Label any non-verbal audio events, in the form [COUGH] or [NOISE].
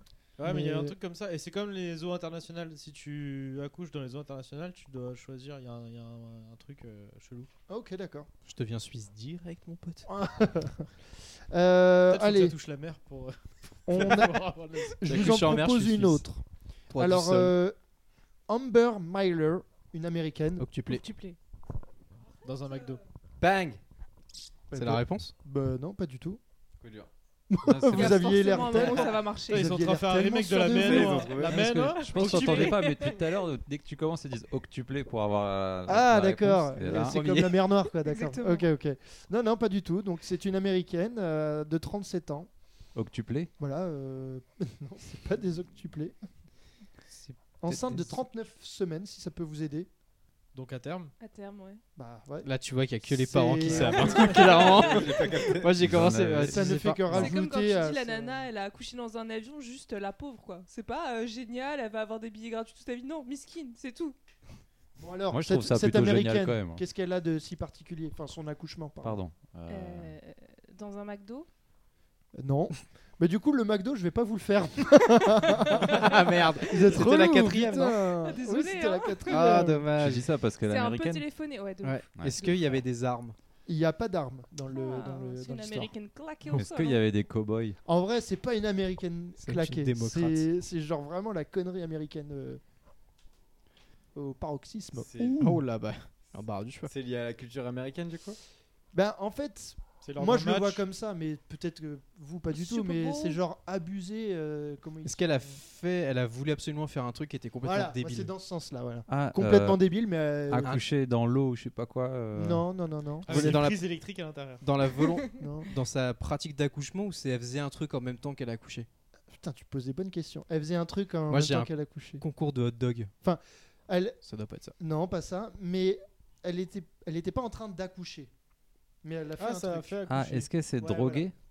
Ouais, mais il y a un Mais- truc comme ça. Et c'est comme les eaux internationales. Si tu accouches dans les eaux internationales, tu dois choisir. Il y a un, il y a un- un truc euh, chelou. Ah, Ok, d'accord. Je deviens suisse direct, mon pote. Euh, Peut-être faut que allez, ça touche la mer pour, [LAUGHS] euh, on a- pour avoir le- je La vous culture en en mer, je propose suis une suisse. autre. Alors, euh, Amber Myler, une américaine. octuplé. Tu plais. dans un McDo. Bang C'est Bah, la réponse Bah non, pas du tout. Oh, Ah, Il y a Vous aviez l'air forcément un tellement- moment où ça va marcher. Vous Ils sont en aviez train de faire un l'air remake de tellement la sûr de mène. vous. Ils ont trouvé. La Parce mène, que hein je pense Au qu'on t'entendait Chili. pas, mais depuis tout à l'heure, dès que tu commences, ils disent octuplé pour avoir. la- Ah Bah, la d'accord, réponse. Et Euh, là, c'est on comme y est. la mer Noire quoi, d'accord. Exactement. Ok ok. Non non pas du tout. Donc c'est une américaine euh, de 37 ans. Octuplé Voilà, euh, [LAUGHS] non c'est pas des octuplés. C'est Enceinte de des- 39 semaines si ça peut vous aider. Donc à terme. À terme, ouais. Bah ouais. Là, tu vois qu'il y a que les C'est- parents qui savent. [LAUGHS] hein, [LAUGHS] Clairement. Moi, j'ai commencé. euh, J'en ouais, avais- tu Ça ne sais fait pas. que C'est comme quand tu rajouter. dis à la son- nana, elle a accouché dans un avion, juste euh, la pauvre quoi. C'est pas euh, génial, elle va avoir des billets gratuits toute sa vie. Non, miskine, c'est tout. Bon, alors, Moi, je cette- trouve ça cette plutôt génial, américaine, quand même. Qu'est-ce qu'elle a de si particulier Enfin son accouchement pardon. Pardon. Euh, Euh, dans un McDo Non. Mais du coup, le McDo, je vais pas vous le faire. [LAUGHS] Ah merde Vous êtes C'était la quatrième, non putain. Ah, désolé, Oui, c'était hein. la quatrième. Ah, J'ai dommage. dit ça parce que C'est un peu l'américaine. téléphoné, ouais. de ouf. Ouais. Ouais. hein. Est-ce qu'il y avait des armes Il n'y a pas d'armes dans le Ah, dans le c'est dans une l'histoire. américaine claquée au Est-ce sol. qu'il y hein. avait des cow-boys En vrai, c'est pas une américaine C'est une claquée. démocrate. C'est c'est genre vraiment la connerie américaine euh, au paroxysme. C'est- Oh là bah. L'embarras du choix. C'est lié à la culture américaine du coup Ben en fait, C'est leur moi grand je le vois match. comme ça, mais peut-être que vous pas du Super tout. Mais Bowl. c'est genre abusé. euh, comment il- Est-ce qu'elle a fait. Elle a voulu absolument faire un truc qui était complètement Voilà, moi, c'est débile. dans ce sens-là, voilà. ah, Complètement euh, débile, mais euh, Accouché dans l'eau, ou je sais pas quoi. euh, non, non, non, non. Ah, Vous Avec êtes dans une la- prise électrique à l'intérieur. Dans [LAUGHS] la volon... non. dans sa pratique d'accouchement ou c'est elle faisait un truc en même temps qu'elle accouchait Putain, tu poses des bonnes questions. Elle faisait un truc en Moi, même j'ai temps un- qu'elle a couché. Concours de hot dog. Elle, Ça doit pas être ça. non, pas ça. Mais elle était, elle était pas en train d'accoucher. Mais elle a fait Ah, un ça l'a truc. fait accoucher. Ah, est-ce qu'elle s'est Ouais, droguée